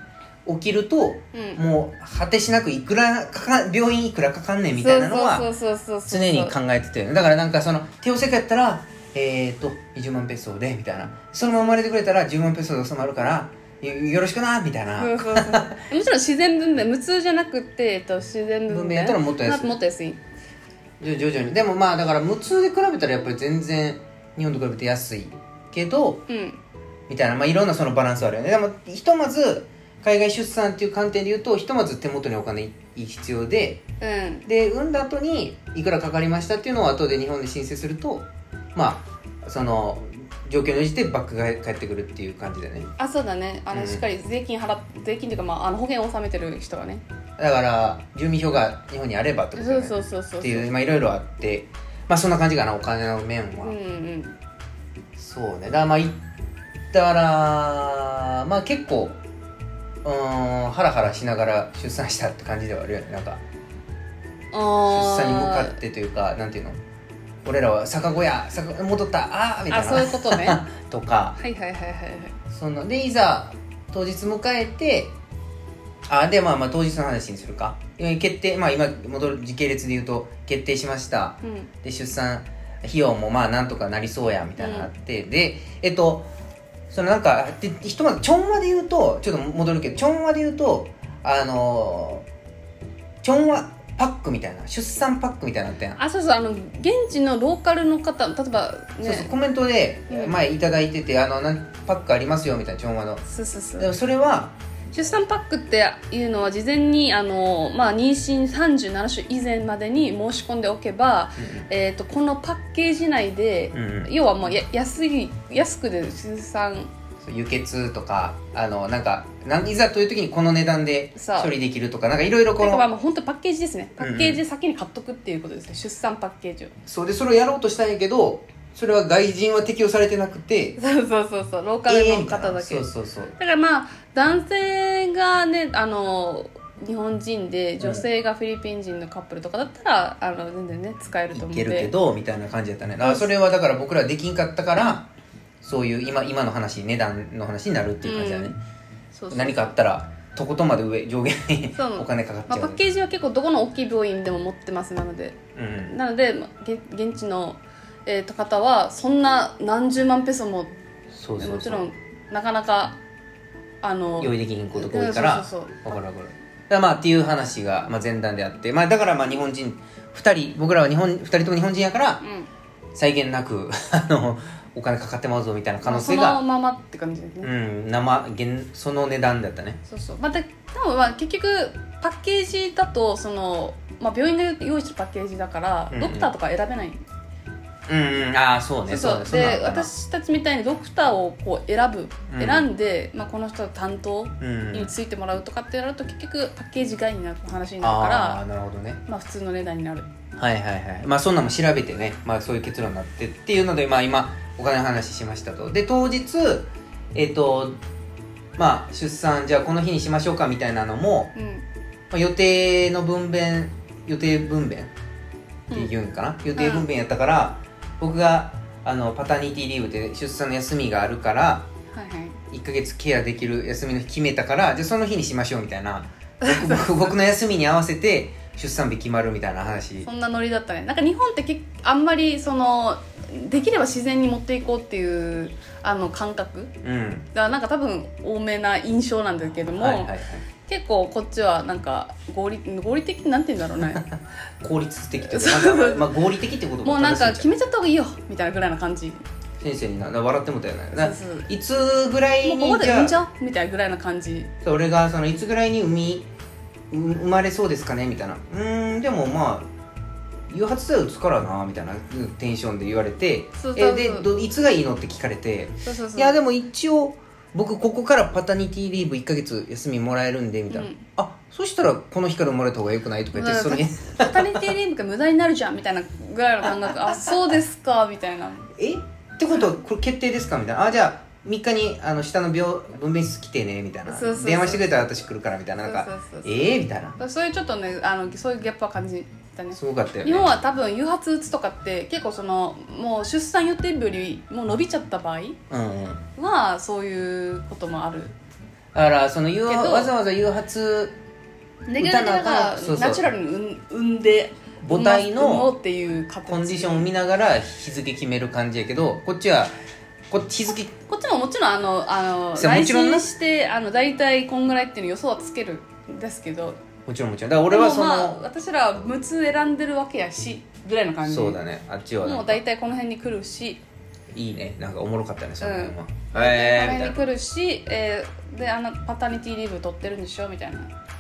起きると、うんもう果てしなくいくらかか病院いくらかかんねんみたいなのそうはそうそうそうそう常に考えてたよねだからなんかその帝王切開やったらえっ、と20万ペソでみたいなそのまま生まれてくれたら10万ペソで収まるからよよろしくなみたいな、そうそうそうもちろん自然分娩無痛じゃなくて、えっと、自然分分娩娩やったらもっと安いまあもっと安い徐徐々にでもまあだから無痛で比べたらやっぱり全然日本と比べて安いけどうんみたいな、まあ、いろんなそのバランスはあるよねでもひとまず海外出産っていう観点で言うとひとまず手元にお金いい必要でうんで産んだ後にいくらかかりましたっていうのを後で日本で申請するとまあその状況に応じてバックが返ってくるっていう感じだねあそうだねあうのんしっかり税金払っ税金というか、まあ、あの保険を納めてる人はねだから住民票が日本にあればってことだそようねそうそうそうっていう、まあ、いろいろあってまあそんな感じかなお金の面は、うんうんそうねだからまあいだからまあ結構うーんハラハラしながら出産したって感じではあるよねなんか出あー産に向かってというかなんていうの俺らは逆子や逆戻ったああみたいあそうないうこと ねはとかいはいはいはいはいそのでいざ当日迎えてあでまあまあ当日の話にするかえ決定まあ今戻る時系列で言うと決定しましたうんで出産費用もまあなんとかなりそうやみたいなのがあって、でえっとそのなんかでひとまずちょんまで言うとちょっと戻るけどちょんまで言うとあのーちょんわパックみたいな出産パックみたいなのあったやん、あそうそうあの現地のローカルの方例えばねそうそうコメントでうん前いただいてて、あのなんパックありますよみたいなちょんまのそうそうそうでもそれは出産パックっていうのは事前にあの、まあ、妊娠37週以前までに申し込んでおけば、えー、とこのパッケージ内で、うんうん要はもうや安い安くで生産そう輸血とかあのなんかなんいざという時にこの値段でそう処理できるとかなんかいろいろこだからのまあ本当パッケージですねパッケージ先に買っとくっていうことですね、出産パッケージをそうでそれをやろうとしたんやけどそれは外人は適用されてなくてそうそうそうそうローカルの方だけ、そうそうそうだからまあ男性がねあの日本人で女性がフィリピン人のカップルとかだったら、あの全然ね使えるとい思うけんるけでどみたいな感じだったねあそれはだから僕らできんかったからそういう今今の話値段の話になるっていう感じだね、うんそうそう何かあったらとことんまで上上限にそうお金かかっちまゃあ、う、パッケージは結構どこの大きい病院でも持ってますなのでうんなので、まあ、げ現地の、えー、と方はそんな何十万ペソもそうそうそうもちろんなかなかあの用意できひんことが多いからうんそうそうわかるわかるだからまあっていう話が、まあ、前段であって、まあ、だからまあ日本人2人僕らは日本2人とも日本人やからそう、うん際限なく あのお金かかってまうぞみたいな可能性まあが、そのままって感じですね、うん生現その値段だったねそうそうまた、で多分まあ結局パッケージだとその、まあ、病院で用意してるパッケージだから、うんうんドクターとか選べない、うんうんああそうねそうそうそうねで私たちみたいにドクターをこう選ぶ、うん選んで、まあ、この人の担当そんなんあったなうにんついてもらうとかってやると結局パッケージ外になる話になるかああらなるほどねまあ、普通の値段になるはいはいはいまあそんなんも調べてね、まあ、そういう結論になってっていうのでまあ今お金の話しましたとで当日えっ、とまあ出産じゃあこの日にしましょうかみたいなのも、うんまあ、予定の分娩予定分娩って言うんかな、予定分娩やったから、僕があのパタニティリーブで出産の休みがあるからはいはい1ヶ月ケアできる休みの日決めたからじゃあその日にしましょうみたいな僕僕僕の休みに合わせて出産日決まるみたいな話 そんなノリだったねなんか日本ってけあんまりそのできれば自然に持っていこうっていうあの感覚うんがなんか多分多めな印象なんだけども、はいはいはい結構こっちはなんか合理合理的なんて言 うんだろうね効率的っていうそかうなんか、まあ、合理的ってこともうなんか決正しいめちゃった方がいいよみたいなぐらいな感じんちゃう先生になな笑ってもうたよねなそうそういつぐらいもにうここでじゃ産あんじゃうみたいなぐらいな感じそう俺がそのいつぐらいに産みうん生まれそうですかねみたいなうーんでもまあ誘発剤打つからなみたいなうんテンションで言われてそうそうそうえでどいつがいいのって聞かれてそうそうそういやでも一応僕ここからパタニティリーブ1ヶ月休みもらえるんでみたいな、うんあそしたらこの日から生まれた方がよくないとか言って、うんそれにパタニティリーブが無駄になるじゃんみたいなぐらいの感 覚あそうですかみたいなえってことはこれ決定ですかみたいなあじゃあ3日にあの下の病分娩室来てねみたいなそうそうそう電話してくれたら私来るからみたいななんかそうそうそうええみたいなそういうちょっとねあのそういうギャップは感じたねすごかったよね日本は多分誘発打つとかって結構そのもう出産予定日よりもう伸びちゃった場合うんうんはそういうこともあるだからその誘けどわざわざ誘発できるだけだからそうそうナチュラルに産産んで母体の産もうっていう形コンディションを見ながら日付決める感じやけどこっちはこっち日付こっちももちろんあのあのそうも来ちろんね診してあの大体こんぐらいっていうの予想はつけるんですけどもちろんもちろんだから俺はでそもの、まあ私らは6つ選んでるわけやしぐらいの感じそうだねあっちはなもんうか大体この辺に来るしいいねなんかおもろかったねその辺は、こえのーみたい辺にな来るし、えーであのパタニティリーブ取ってるんでしょみたいな、うん